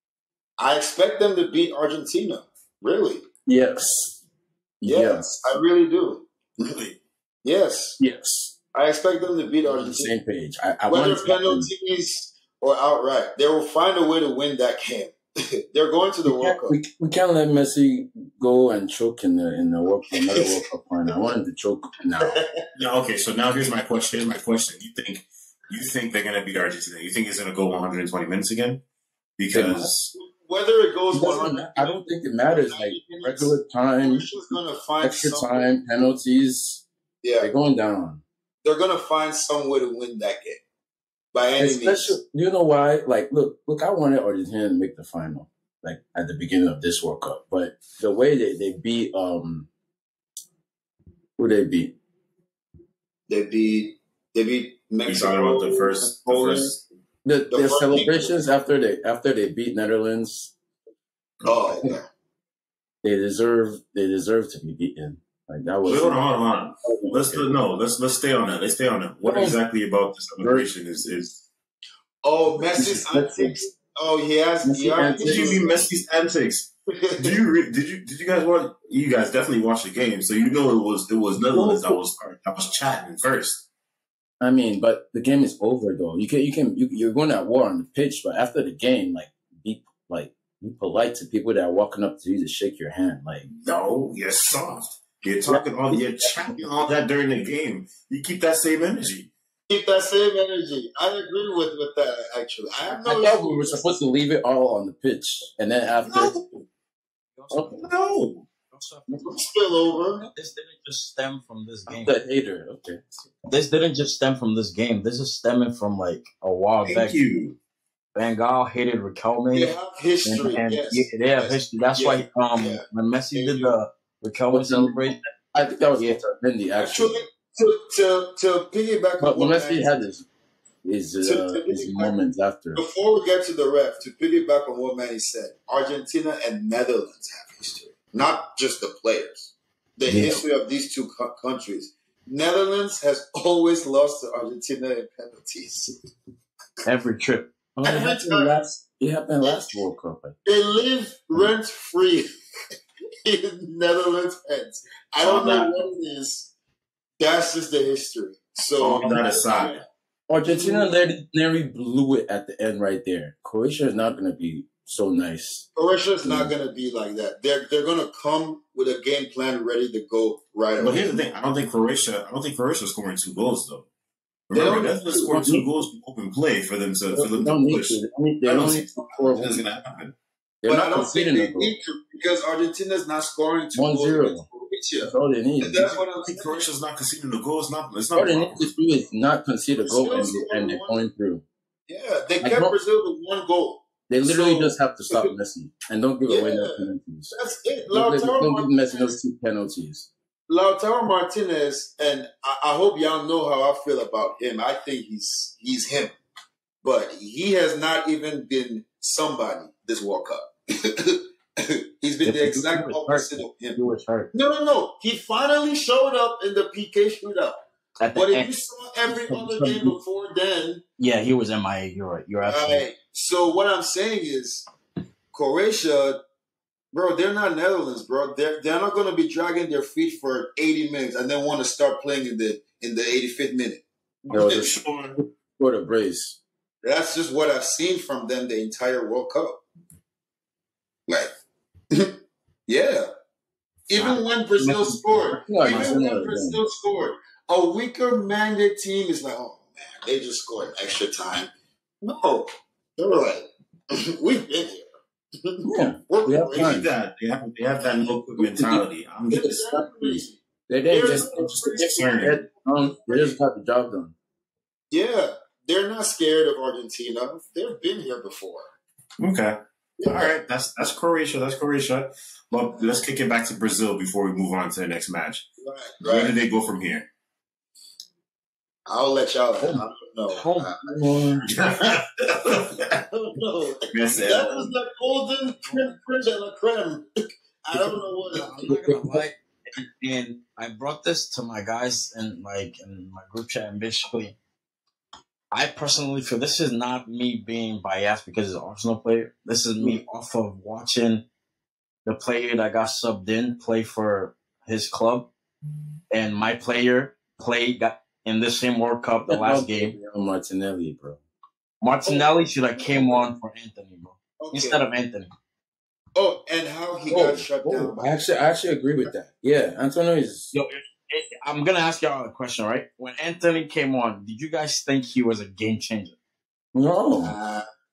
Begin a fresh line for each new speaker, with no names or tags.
I expect them to beat Argentina. Really?
Yes.
Yes, I really do.
Really?
Yes,
Yes.
I expect them to beat
On the
Argentina.
same page. I, I
Whether penalties or outright, they will find a way to win that game. They're going to the
we
World Cup.
we, we can't let Messi go and choke in the in the World Cup, another World Cup final. I want him to choke now.
Yeah. Okay. So now here's my question. Here's my question. You think you think they're gonna beat Argentina? You think it's gonna go 120 minutes again? Because
Whether it goes
It doesn't I don't think it matters. Like regular time,
going to find
extra
some,
time, penalties,
Yeah,
they're going down.
they're going to find some way to win that game by any means.
You know why? Like, look, look, I wanted Argentina to make the final, like at the beginning of this World Cup, but the way they they beat um, who they beat?
They beat they beat
you
Mexico.
talking about the first, the first.
The,
The
their
first-
celebrations after they after they beat Netherlands,
Oh, yeah.
they deserve they deserve to be beaten. Like that was
Wait, hold on, hold on, hold on. Let's no, let's let's stay on that. Let's stay on that. What exactly about the celebration is is?
Oh, Messi's antics. Oh, he has.
Messi
He has
antics.
What you mean Messi's antics? Did you re- did you did you guys watch? You guys definitely watched the game, so you know it was it was Netherlands that was that was chatting first.
I mean, but the game is over though. You can you can you, you're going at war on the pitch, but after the game, like be like be polite to people that are walking up to you to shake your hand. Like
No, you're soft. You're talking all you're chatting all that during the game. You keep that same energy.
Keep that same energy. I agree with with that. Actually, I have
I
no.
thought we were supposed to leave it all on the pitch, and then after,
No,
okay,
no.
Spill over.
This didn't just stem from this game.
the hater. Okay,
This didn't just stem from this game. This is stemming from like a while
Thank
back.
you.
Van Gaal hated Riquelme.
They have history.
and, and
yes.
yeah, they have
yes.
history. That's
Yeah,
why um
yeah.
when Messi
Thank
did
you.
the Riquelme celebration,
I think that was
Yeah.
after Mendy actually.
Actually, to to to piggyback
But
on what
Messi had his his uh, his moments after.
Before we get to the ref, to piggyback on what Manny said, Argentina and Netherlands have history, not just the players. The
Yeah.
history of these two co- countries. Netherlands has always lost to Argentina in penalties.
every trip.
Oh, it happened last. It happened last World Cup. I
They live rent free in Netherlands heads. I don't know what it is. That's just the history. So
All that aside,
Argentina lit- nearly blew it at the end right there. Croatia is not going to be so nice.
Croatia's not
Mm.
going to be like that. They're they're going to come with a game plan ready to go right
but
away.
here's the thing: I don't think Croatia. I don't think Croatia's scoring two goals though.
They
Remember,
don't-
that's going to two goals from open play for them to for
They
them
don't
to
need
push.
to. They don't need- They
I don't
don't
see
need to score.
that's going to happen.
They're
but I
not
don't think
conceding
they
a goal.
need to because Argentina's not scoring two
1-0.
goals against Croatia.
That's all they need.
And that's what
I
I'm
think
saying.
Croatia's not conceding the goal. It's not. It's
All they need to do is not concede a goal and, and they're going through.
Yeah, they
I
kept
don't-
Brazil with one goal.
They literally
So-
just have to stop Messi and don't give away no penalties.
That's it.
Don't,
Lautaro
don't give Messi those two penalties.
Lautaro Martinez, and I, I hope y'all know how I feel about him. I think he's he's him, but he has not even been somebody this World Cup. he's been
If
the exact opposite of him.
Hurt.
No, no, no. He finally showed up in the PK shootout.
At the
But if
end,
you saw every other game before then,
yeah, he was MIA. You're right. You're absolutely
Alright, so what I'm saying is, Croatia, bro, they're not Netherlands, bro. They're they're not gonna be dragging their feet for 80 minutes and then want to start playing in the in the 85th minute.
Yo,
They're
the
showing-
a brace.
That's just what I've seen from them the entire World Cup. Like, yeah. Even when Brazil scored,
Yeah,
even when. Brazil scored, a weaker minded team is like, oh man, they just scored extra time. No, they were like, we've been here.
Yeah,
We're
we have
They
crazy.
have that. They have. They have that no quit mentality. I'm just.
Exactly.
They didn't
They're
just, they just,
Discerning.
um, they just got the job done.
Yeah, they're not scared of Argentina. They've been here before.
Okay. All right. That's that's Croatia. That's Croatia. But let's kick it back to Brazil before we move on to the next match.
Right,
Where do they go from here?
I'll let y'all. I don't know.
Oh.
I, I don't know.
Yes,
That
uh,
was the golden creme, creme de la creme. I don't know what.
I'm not gonna lie. And, and I brought this to my guys and like in my group chat and basically I personally feel this is not me being biased because he's an Arsenal player. This is me off of watching the player that got subbed in play for his club and my player played got in the same World Cup the last game.
Martinelli, bro.
Martinelli should have came on for Antony, bro.
Okay.
Instead of Antony.
Oh, and how he
Oh,
got shut
oh,
down.
I actually, I actually agree with that. Yeah, Antonio is.
Yo, it, it, I'm gonna ask y'all a question, right? When Antony came on, did you guys think he was a game changer?
No,
Uh,